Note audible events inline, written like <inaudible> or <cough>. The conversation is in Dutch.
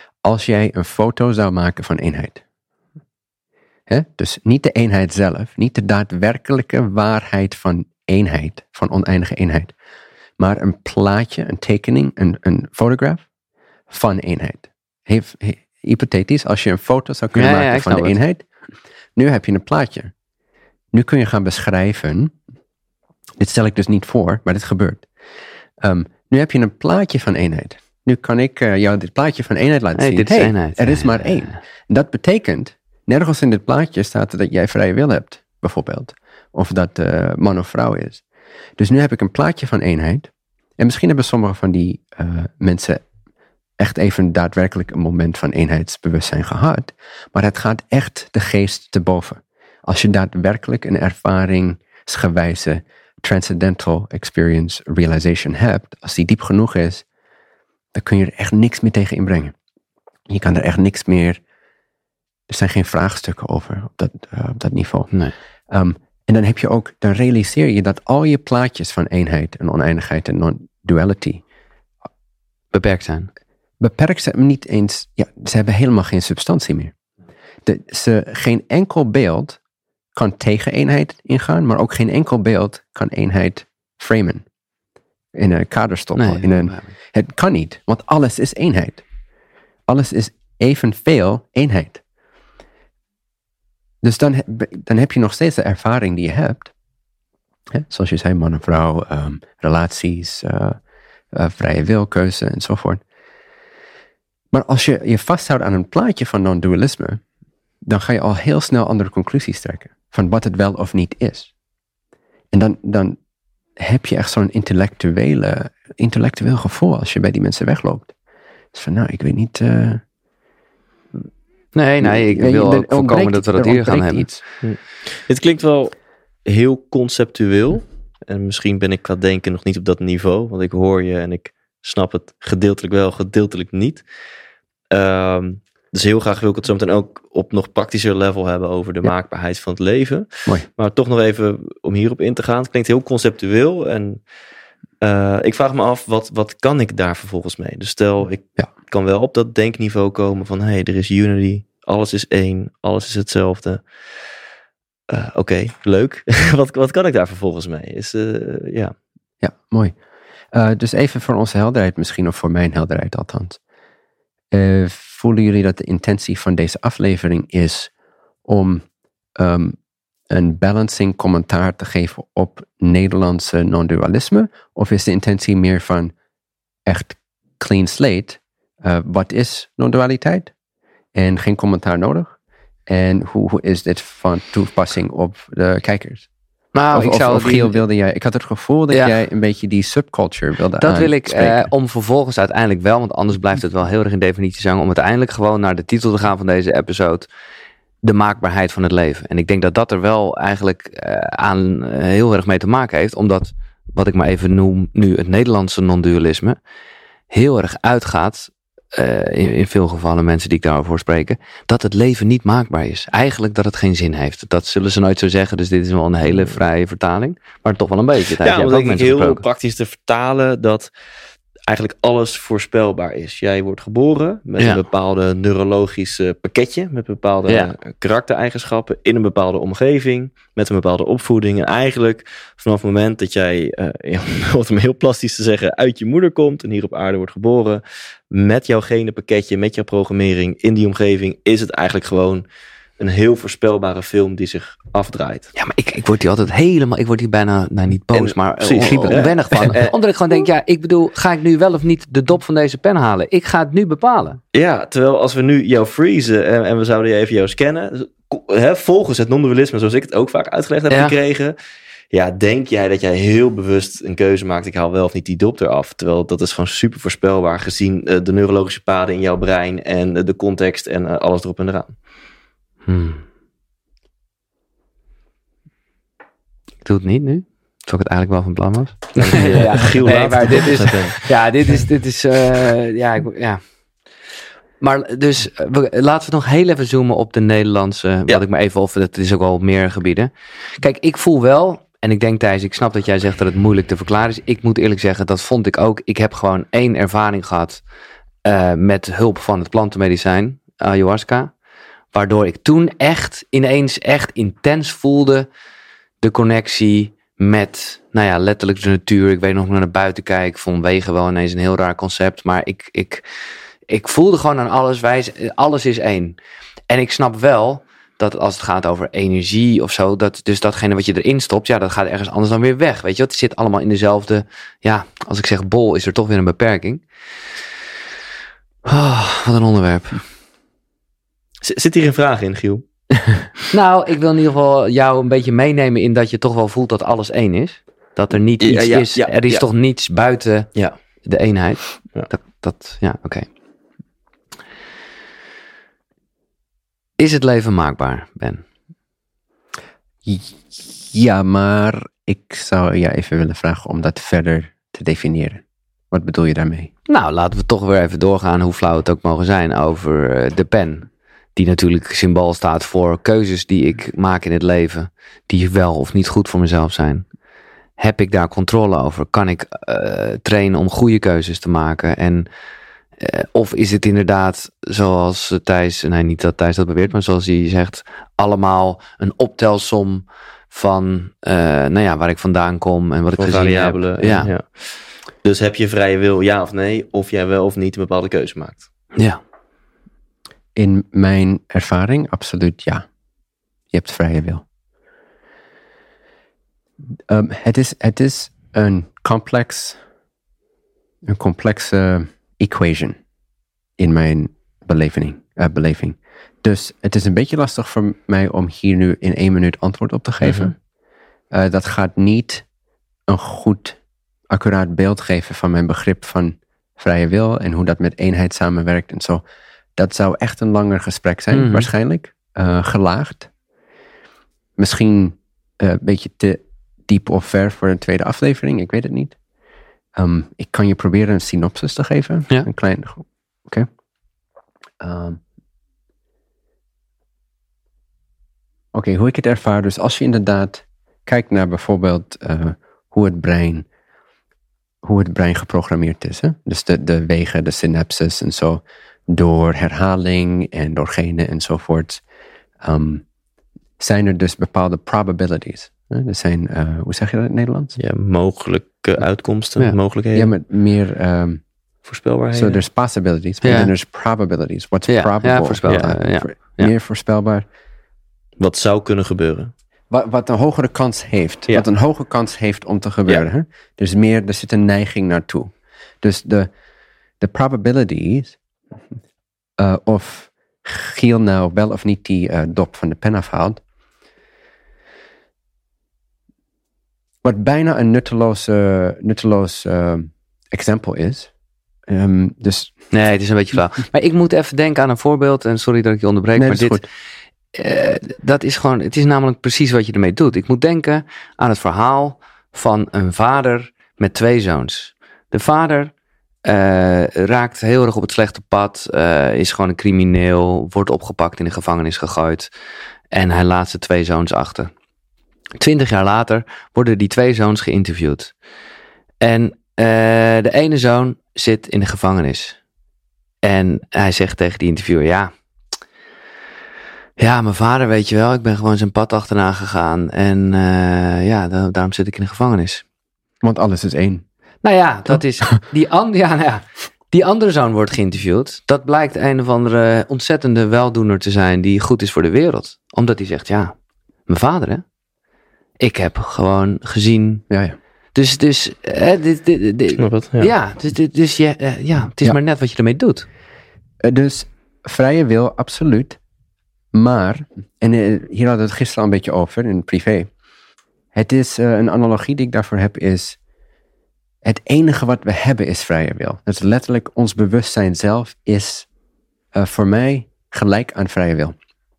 als jij een foto zou maken van eenheid. Dus niet de eenheid zelf, niet de daadwerkelijke waarheid van eenheid, van oneindige eenheid, maar een plaatje, een tekening, een, een fotograaf van eenheid. Heeft, hypothetisch, als je een foto zou kunnen maken van de eenheid, nu heb je een plaatje. Nu kun je gaan beschrijven, dit stel ik dus niet voor, maar dit gebeurt. Um, nu heb je een plaatje van eenheid. Nu kan ik uh, jou dit plaatje van eenheid laten zien. Dit is eenheid. Er is maar één. Dat betekent, nergens in dit plaatje staat dat jij vrije wil hebt, bijvoorbeeld. Of dat uh, man of vrouw is. Dus nu heb ik een plaatje van eenheid. En misschien hebben sommige van die uh, mensen echt even daadwerkelijk een moment van eenheidsbewustzijn gehad. Maar het gaat echt de geest te boven. Als je daadwerkelijk een ervaringsgewijze transcendental experience realization hebt, als die diep genoeg is, dan kun je er echt niks meer tegen inbrengen. Je kan er echt niks meer. Er zijn geen vraagstukken over op dat, uh, op dat niveau. Nee. Um, en dan heb je ook, dan realiseer je dat al je plaatjes van eenheid en oneindigheid en non-duality beperkt zijn. Beperkt zijn niet eens, ja, ze hebben helemaal geen substantie meer. De, ze, geen enkel beeld kan tegen eenheid ingaan, maar ook geen enkel beeld kan eenheid framen in een kader stoppen. in een, het kan niet, want alles is eenheid. Alles is evenveel eenheid. Dus dan, dan heb je nog steeds de ervaring die je hebt. Hè? Zoals je zei, man en vrouw, um, relaties, uh, uh, vrije wilkeuze enzovoort. Maar als je je vasthoudt aan een plaatje van non-dualisme, dan ga je al heel snel andere conclusies trekken van wat het wel of niet is. En dan, dan heb je echt zo'n intellectuele, intellectueel gevoel als je bij die mensen wegloopt. Dus van, nou, ik weet niet. Uh, nee, nee, ik wil voorkomen dat we dat hier gaan hebben. Iets. Hm. Het klinkt wel heel conceptueel. En misschien ben ik qua denken nog niet op dat niveau. Want ik hoor je en ik snap het gedeeltelijk wel, gedeeltelijk niet. Um, dus heel graag wil ik het zo meteen ook op nog praktischer level hebben over de maakbaarheid van het leven. Mooi. Maar toch nog even om hierop in te gaan. Het klinkt heel conceptueel en uh, ik vraag me af, wat, wat kan ik daar vervolgens mee? Dus stel, ik ja. kan wel op dat denkniveau komen van, hé, hey, er is unity, alles is één, alles is hetzelfde. Uh, Oké, okay, leuk. <laughs> wat, wat kan ik daar vervolgens mee? Is, uh, ja. ja, mooi. dus even voor onze helderheid misschien, of voor mijn helderheid althans voelen jullie dat de intentie van deze aflevering is om um, een balancing commentaar te geven op Nederlandse non-dualisme? Of is de intentie meer van echt clean slate? Uh, wat is non-dualiteit? En geen commentaar nodig? En hoe, hoe is dit van toepassing op de kijkers? Nou, of, ik zou of, Giel, wilde jij, ik had het gevoel dat jij een beetje die subculture wilde Dat wil ik, eh, om vervolgens uiteindelijk wel, want anders blijft het wel heel erg in definitie zang, om uiteindelijk gewoon naar de titel te gaan van deze episode, de maakbaarheid van het leven. En ik denk dat dat er wel eigenlijk uh, aan uh, heel erg mee te maken heeft, omdat, wat ik maar even noem nu het Nederlandse non-dualisme, heel erg uitgaat uh, in, in, veel gevallen mensen die ik daarover spreken, dat het leven niet maakbaar is. Eigenlijk dat het geen zin heeft. Dat zullen ze nooit zo zeggen, dus dit is wel een hele vrije vertaling. Maar toch wel een beetje. ja, om denk ik heel praktisch te vertalen dat eigenlijk alles voorspelbaar is. Jij wordt geboren met een bepaalde neurologische pakketje, met bepaalde ja. karaktereigenschappen in een bepaalde omgeving, met een bepaalde opvoeding. En eigenlijk vanaf het moment dat jij, <laughs> uh, om heel plastisch te zeggen, uit je moeder komt en hier op aarde wordt geboren, met jouw pakketje, met jouw programmering in die omgeving, is het eigenlijk gewoon een heel voorspelbare film die zich afdraait. Ja, maar ik, ik word hier altijd helemaal, ik word hier bijna, nou niet boos, En- maar precies. on- on- onwennig van. Omdat ik gewoon denk, ja, ik bedoel, ga ik nu wel of niet de dop van deze pen halen? Ik ga het nu bepalen. Ja, terwijl als we nu jou freezen en, en we zouden even jou scannen, hè, volgens het non-dualisme, zoals ik het ook vaak uitgelegd heb Ja. gekregen, ja, denk jij dat jij heel bewust een keuze maakt, ik haal wel of niet die dop eraf. Terwijl dat is gewoon super voorspelbaar gezien eh, de neurologische paden in jouw brein en eh, de context en eh, alles erop en eraan. Hmm. Ik doe het niet nu. Ik het eigenlijk wel van plan was. <laughs> Ja, Giel nee, maar dit is, zetten. ja, dit is, dit is, eh, ja, ik, ja. Maar dus, eh, we- laten we nog heel even zoomen op de Nederlandse, Ja. wat ik maar even, of het is ook op meer gebieden. Kijk, ik voel wel, en ik denk Thijs, ik snap dat jij zegt dat het moeilijk te verklaren is. Ik moet eerlijk zeggen, dat vond ik ook. Ik heb gewoon één ervaring gehad eh, met hulp van het plantenmedicijn, ayahuasca. Waardoor ik toen echt ineens echt intens voelde de connectie met, nou ja, letterlijk de natuur. Ik weet nog naar buiten kijken. Vond wegen wel ineens een heel raar concept. Maar ik, ik, ik voelde gewoon aan alles, wij, alles is één. En ik snap wel dat als het gaat over energie of zo, dat dus datgene wat je erin stopt, ja, dat gaat ergens anders dan weer weg. Weet je, het zit allemaal in dezelfde, ja, als ik zeg bol, is er toch weer een beperking. Oh, wat een onderwerp. Zit hier een vraag in, Giel? <laughs> Nou, ik wil in ieder geval jou een beetje meenemen in dat je toch wel voelt dat alles één is. Dat er niet Ja, iets ja, is. ja, er is ja. toch niets buiten Ja. de eenheid. Ja. Dat, dat, ja, oké. Is het leven maakbaar, Ben? Ja, maar ik zou je even willen vragen om dat verder te definiëren. Wat bedoel je daarmee? Nou, laten we toch weer even doorgaan, hoe flauw het ook mogen zijn, over eh, de pen. Die natuurlijk symbool staat voor keuzes die ik maak in het leven, die wel of niet goed voor mezelf zijn. Heb ik daar controle over? Kan ik eh, trainen om goede keuzes te maken? En, eh, of is het inderdaad, zoals Thijs, nee niet dat Thijs dat beweert, maar zoals hij zegt, allemaal een optelsom van, eh, nou ja, waar ik vandaan kom en wat ik gezien variabelen. heb. Ja, ja. ja. Dus heb je vrije wil, ja of nee? Of jij wel of niet een bepaalde keuze maakt? ja. In mijn ervaring, absoluut ja. Je hebt vrije wil. Ehm, het, is, het is een complex, een complexe equation in mijn beleving, eh, beleving. Dus het is een beetje lastig voor mij om hier nu in één minuut antwoord op te geven. Eh, dat gaat niet een goed, accuraat beeld geven van mijn begrip van vrije wil en hoe dat met eenheid samenwerkt en zo. Dat zou echt een langer gesprek zijn, Mhm. waarschijnlijk. Eh, gelaagd. Misschien eh, een beetje te diep of ver voor een tweede aflevering, ik weet het niet. Ehm, ik kan je proberen een synopsis te geven. Ja. Een klein. Oké. Ehm. Oké, hoe ik het ervaar. Dus als je inderdaad kijkt naar bijvoorbeeld eh, hoe het brein hoe het brein geprogrammeerd is. Hè? Dus de, de wegen, de synapses en zo. Door herhaling en door genen enzovoort. ehm, zijn er dus bepaalde probabilities. Er zijn, eh, hoe zeg je dat in het Nederlands? Ja, mogelijke uitkomsten, Ja. mogelijkheden, Ja, met meer. ehm voorspelbaarheden. so there's possibilities, Ja. and then there's probabilities. What's Ja, probable? ja, voorspelbaar, ja. Meer voorspelbaar. Wat zou kunnen gebeuren. Wat, wat een hogere kans heeft. Wat een hoge kans heeft om te gebeuren. Hè? Dus meer, er zit een neiging naartoe. Dus de, de probabilities eh, of Giel nou wel of niet die eh, dop van de pen afhaalt. Wat bijna een nutteloze, nutteloos eh, exempel is. Ehm, dus Nee, het is een beetje flauw. <laughs> Maar ik moet even denken aan een voorbeeld. En sorry dat ik je onderbreek. Nee, maar dit, eh, dat is gewoon, het is namelijk precies wat je ermee doet. Ik moet denken aan het verhaal van een vader met twee zoons. De vader eh, raakt heel erg op het slechte pad, eh, is gewoon een crimineel, wordt opgepakt in de gevangenis gegooid. En hij laat zijn twee zoons achter. Twintig jaar later worden die twee zoons geïnterviewd. En eh, de ene zoon zit in de gevangenis. En hij zegt tegen die interviewer, ja, ja, mijn vader, weet je wel, ik ben gewoon zijn pad achterna gegaan. En ja, da- daarom zit ik in de gevangenis. want alles is één. Nou ja, dat is die andere, ja, nou ja, die andere zoon wordt geïnterviewd. Dat blijkt een of andere ontzettende weldoener te zijn die goed is voor de wereld. Omdat hij zegt, ja, mijn vader hè. Ik heb gewoon gezien. Ja, ja. Dus, dus, eh, dit, dit, dit- het? ja. Ja. dus, dus, dus je, eh, ja, het is Ja. maar net wat je ermee doet. Eh, Dus vrije wil, absoluut. Maar, en eh, hier hadden we het gisteren al een beetje over in privé. Het is een analogie die ik daarvoor heb is. Het enige wat we hebben is vrije wil. Is letterlijk ons bewustzijn zelf is eh, voor mij gelijk aan vrije wil.